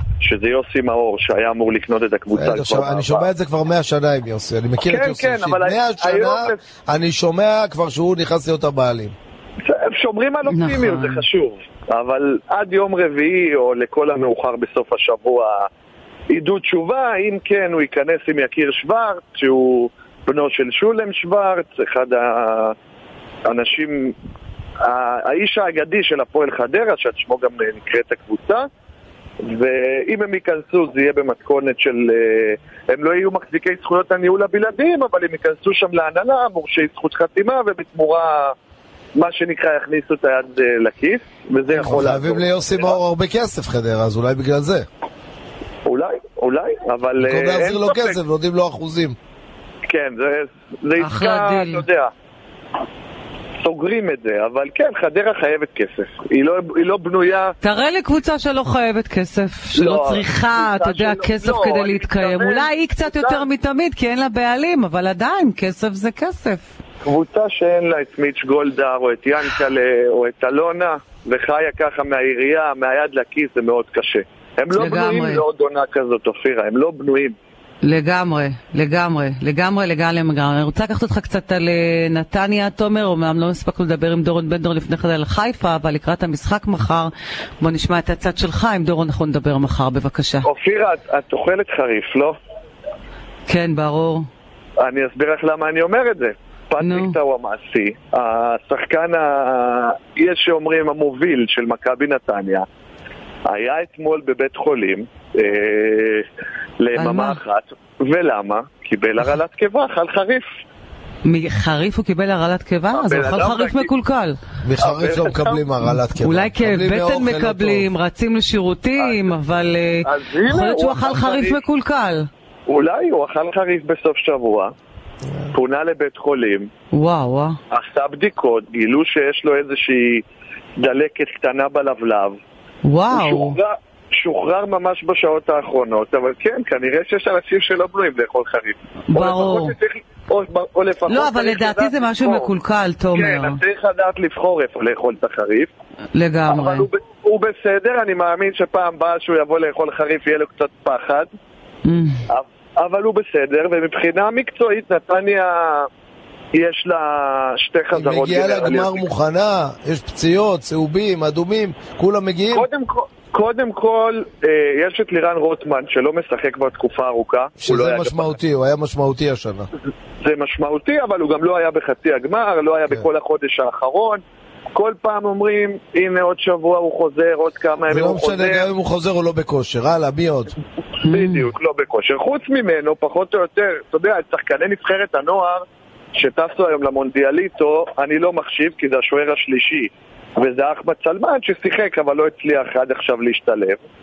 שזה יוסי מאור שהיה אמור לקנות את הקבוצה בסדר, כבר עכשיו, אני שומע את זה כבר 100 שנה עם יוסי, אני מכיר את כן, יוסי כן, אישית. אבל 100 היום- שנה אני שומע כבר שהוא נכנס להיות הבעלים. הם שומרים על אופטימיות, נכון. זה חשוב. אבל עד יום רביעי, או לכל המאוחר בסוף השבוע, ידעו תשובה, אם כן, הוא ייכנס עם יקיר שוורץ, שהוא בנו של שולם שוורץ, אחד האנשים, ה- האיש האגדי של הפועל חדרה, שעל שמו גם אה, נקראת הקבוצה. ואם הם ייכנסו זה יהיה במתכונת של... אה, הם לא יהיו מחזיקי זכויות הניהול הבלעדיים, אבל הם ייכנסו שם להנהלה, מורשי זכות חתימה, ובתמורה, מה שנקרא, יכניסו את היד אה, לכיס, וזה יכול חייבים לעזור. ליוסי מאור הרבה כסף חדרה, אז אולי בגלל זה. אולי, אולי, אבל... במקום אה, להחזיר אין לו ספק. כסף, נותנים לו אחוזים. כן, זה, זה אחלה עסקה, אתה דיל. יודע. סוגרים את זה, אבל כן, חדרה חייבת כסף. היא לא, היא לא בנויה... תראה לי קבוצה שלא חייבת כסף, שלא לא, צריכה, אתה קבוצה יודע, שלא- כסף לא, כדי אני להתקיים. מתכוון- אולי היא קצת קבוצה- יותר מתמיד, כי אין לה בעלים, אבל עדיין, כסף זה כסף. קבוצה שאין לה את מיץ' גולדהר או את ינקלה או את אלונה וחיה ככה מהעירייה, מהיד לכיס, זה מאוד קשה. הם לא לגמרי. בנויים לעוד עונה כזאת, אופירה, הם לא בנויים. לגמרי, לגמרי, לגמרי, לגמרי, לגמרי. אני רוצה לקחת אותך קצת על אה, נתניה, תומר, אומנם לא הספקנו לדבר עם דורון בן דור לפני כן על חיפה, אבל לקראת המשחק מחר, בוא נשמע את הצד שלך, עם דורון אנחנו נדבר מחר, בבקשה. אופירה, את, את אוכלת חריף, לא? כן, ברור. אני אסביר לך למה אני אומר את זה. נו. פטריק טוואמאסי, השחקן, ה... יש שאומרים המוביל של מכבי נתניה, היה אתמול בבית חולים אה, על מה? ליממה אחת, ולמה? קיבל הרעלת קיבה, אכל חריף. מחריף הוא קיבל הרעלת קיבה? אז הוא הבן אכל אדם חריף רגיל. מקולקל. אה, מחריף לא מקבלים הרעלת קיבה. אולי כאב מקבלים בטן מהאוכל הטוב. מקבלים, רצים לשירותים, אבל אה, אז הנה, יכול להיות הוא שהוא אכל אכל חריף חריף. מקולקל. אולי הוא אכל חריף בסוף שבוע, פונה לבית חולים, וואו, אה. וואו. עשה בדיקות, גילו שיש לו איזושהי דלקת קטנה בלבלב. הוא וואו. שוחרר- שוחרר ממש בשעות האחרונות, אבל כן, כנראה שיש אנשים שלא בנויים לאכול חריף. או ברור. לפחות שצריך- או- או לפחות לא, אבל צריך לדעתי לדעת זה משהו לבחור. מקולקל, תומר. כן, אז צריך לדעת לבחור איפה לאכול את החריף, לגמרי. אבל הוא ב- הוא בסדר, אני מאמין שפעם באה שהוא יבוא לאכול חריף יהיה לו קצת פחד. אמ, אבל הוא בסדר, ומבחינה מקצועית נתניה יש לה שתי היא חזרות מגיעה לגמר גנרליות. מוכנה, יש פציעות, צהובים, אדומים, כולם מגיעים. קודם כל... קודם כל, אה, יש את לירן רוטמן שלא משחק כבר תקופה ארוכה. הוא לא שזה היה משמעותי, הוא היה משמעותי השנה. זה משמעותי, אבל הוא גם לא היה בחצי הגמר, לא היה כן. בכל החודש האחרון. כל פעם אומרים, הנה עוד שבוע הוא חוזר, עוד כמה ימים ולא הוא משנה, גם חוזר. אם הוא חוזר או לא בכושר. הלאה, מי עוד? בדיוק, לא בכושר. חוץ ממנו, פחות או יותר, אתה יודע, את שחקני נבחרת הנוער שטסו היום למונדיאליטו, אני לא מחשיב, כי זה השוער השלישי. וזה אחמד סלמן ששיחק, אבל לא הצליח עד עכשיו להשתלב.